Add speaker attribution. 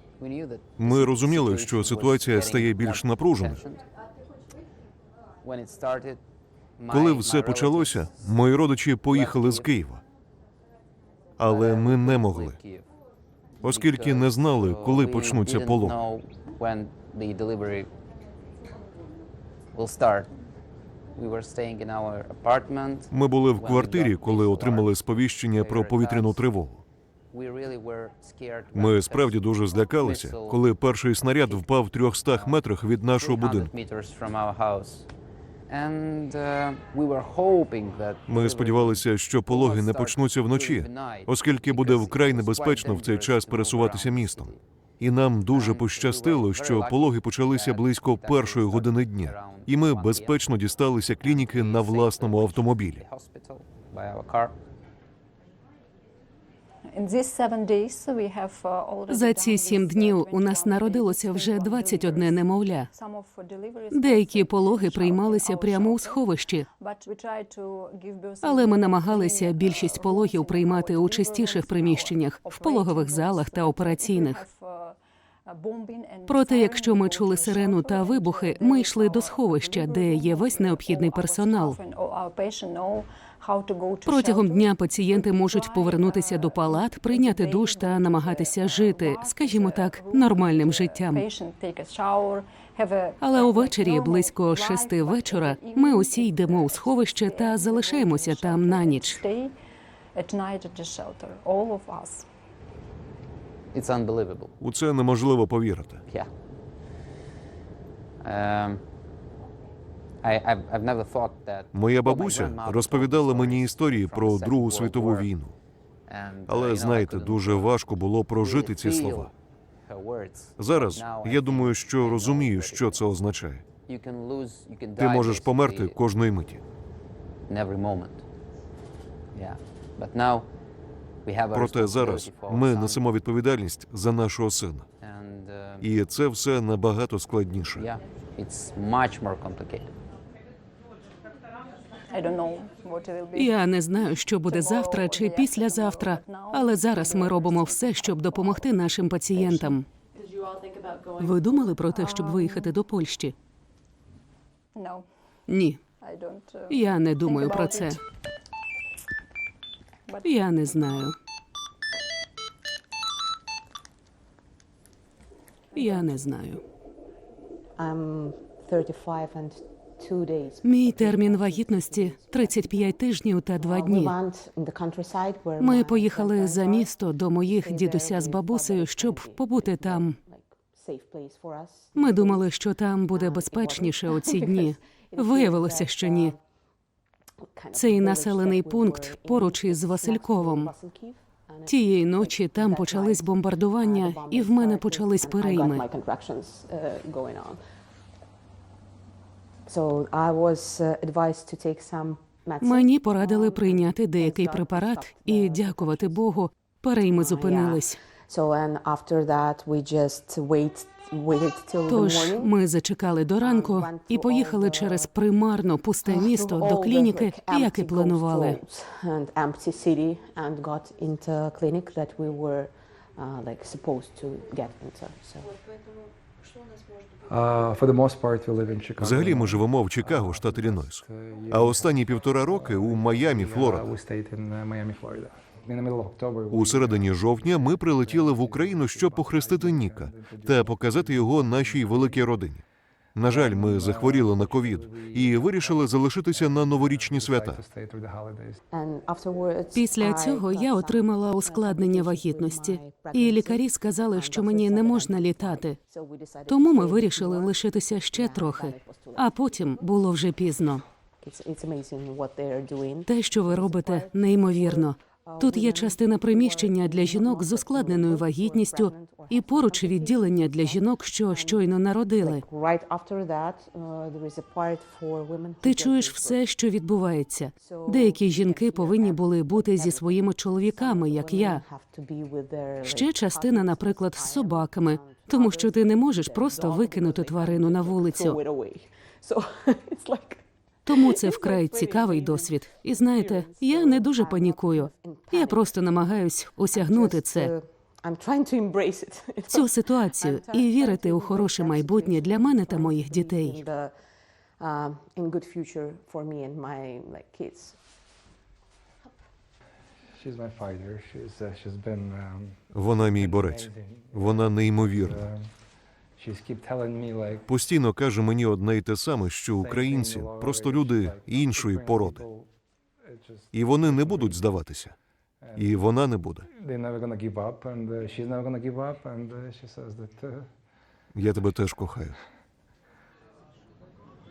Speaker 1: Ми розуміли, що ситуація стає більш напруженою. Коли все почалося, мої родичі поїхали з Києва. Але ми не могли, оскільки не знали, коли почнуться пологи. Ми були в квартирі, коли отримали сповіщення про повітряну тривогу. Ми справді дуже злякалися, коли перший снаряд впав в 300 метрах від нашого будинку.
Speaker 2: uh,
Speaker 1: Ми сподівалися, що пологи не почнуться вночі, оскільки буде вкрай небезпечно в цей час пересуватися містом. І нам дуже пощастило, що пологи почалися близько першої години дня, і ми безпечно дісталися клініки на власному автомобілі.
Speaker 3: За ці сім днів у нас народилося вже
Speaker 4: 21
Speaker 3: 21 немовля. Деякі пологи приймалися прямо у сховищі, але ми намагалися більшість пологів приймати у чистіших приміщеннях, в пологових залах та операційних. Проте, якщо ми чули сирену та вибухи, ми йшли до сховища, де є весь необхідний персонал. Протягом дня пацієнти можуть повернутися до палат, прийняти душ та намагатися жити, скажімо так, нормальним життям. Але увечері, близько шести вечора, ми усі йдемо у сховище та залишаємося там на ніч.
Speaker 2: It's unbelievable.
Speaker 1: У це неможливо повірити.
Speaker 2: Yeah. Um, I, I've, never thought that.
Speaker 1: Моя бабуся розповідала мені історії про Другу світову війну.
Speaker 2: uh,
Speaker 1: Але знаєте, дуже важко було прожити ці слова. Зараз я думаю, що розумію, що це означає. Ти можеш померти кожної миті. Проте зараз ми несемо відповідальність за нашого сина,
Speaker 2: uh,
Speaker 1: і це все набагато складніше.
Speaker 3: Я не знаю, що буде завтра чи післязавтра, але зараз ми робимо все, щоб допомогти нашим пацієнтам. Ви думали про те, щоб виїхати до Польщі? Ні,
Speaker 4: uh,
Speaker 3: я не думаю про це. Я не знаю. Я не знаю.
Speaker 5: I'm 35 and two days.
Speaker 3: Мій термін вагітності 35 тижнів та 2 дні.
Speaker 5: went in the countryside where
Speaker 3: Ми поїхали за місто до моїх дідуся з бабусею, щоб побути там. Ми думали, що там буде безпечніше у ці дні. Виявилося, що ні. Цей населений пункт поруч із Васильковом. Тієї ночі там почались бомбардування, і в мене почались перейми.
Speaker 5: Uh, medicine.
Speaker 3: Мені порадили прийняти деякий препарат, і дякувати Богу, перейми зупинились.
Speaker 5: So and after that we just wait waited till the
Speaker 3: Тож
Speaker 5: morning.
Speaker 3: ми зачекали до ранку і поїхали через примарно пусте місто до клініки, як і планували.
Speaker 5: ghost roads and empty city and got into clinic that we were uh, like supposed to get into. So
Speaker 6: Uh, for the most part, we live in Chicago.
Speaker 1: Взагалі ми живемо в Чикаго, штат Іллінойс. А останні півтора роки у Майамі,
Speaker 6: Uh,
Speaker 1: Флорида. У середині жовтня ми прилетіли в Україну, щоб похрестити Ніка та показати його нашій великій родині. На жаль, ми захворіли на ковід і вирішили залишитися на новорічні свята.
Speaker 3: Після цього я отримала ускладнення вагітності, і лікарі сказали, що мені не можна літати. Тому ми вирішили лишитися ще трохи. А потім було вже пізно. Те, що ви робите, неймовірно. Тут є частина приміщення для жінок з ускладненою вагітністю і поруч відділення для жінок, що щойно народили.
Speaker 5: Uh,
Speaker 3: Ти чуєш все, що відбувається. Деякі жінки повинні були бути зі своїми чоловіками, як я. Ще частина, наприклад, з собаками, тому що ти не можеш просто викинути тварину на вулицю. Тому це вкрай цікавий досвід. І знаєте, я не дуже панікую. Я просто намагаюсь осягнути це, цю ситуацію, і вірити у хороше майбутнє для мене та моїх дітей.
Speaker 6: Um,
Speaker 1: Вона мій борець. Вона неймовірна. Постійно каже мені одне й те саме, що українці просто люди іншої породи, і вони не будуть здаватися. І вона не буде.
Speaker 6: uh, uh. Uh,
Speaker 1: Я тебе теж кохаю.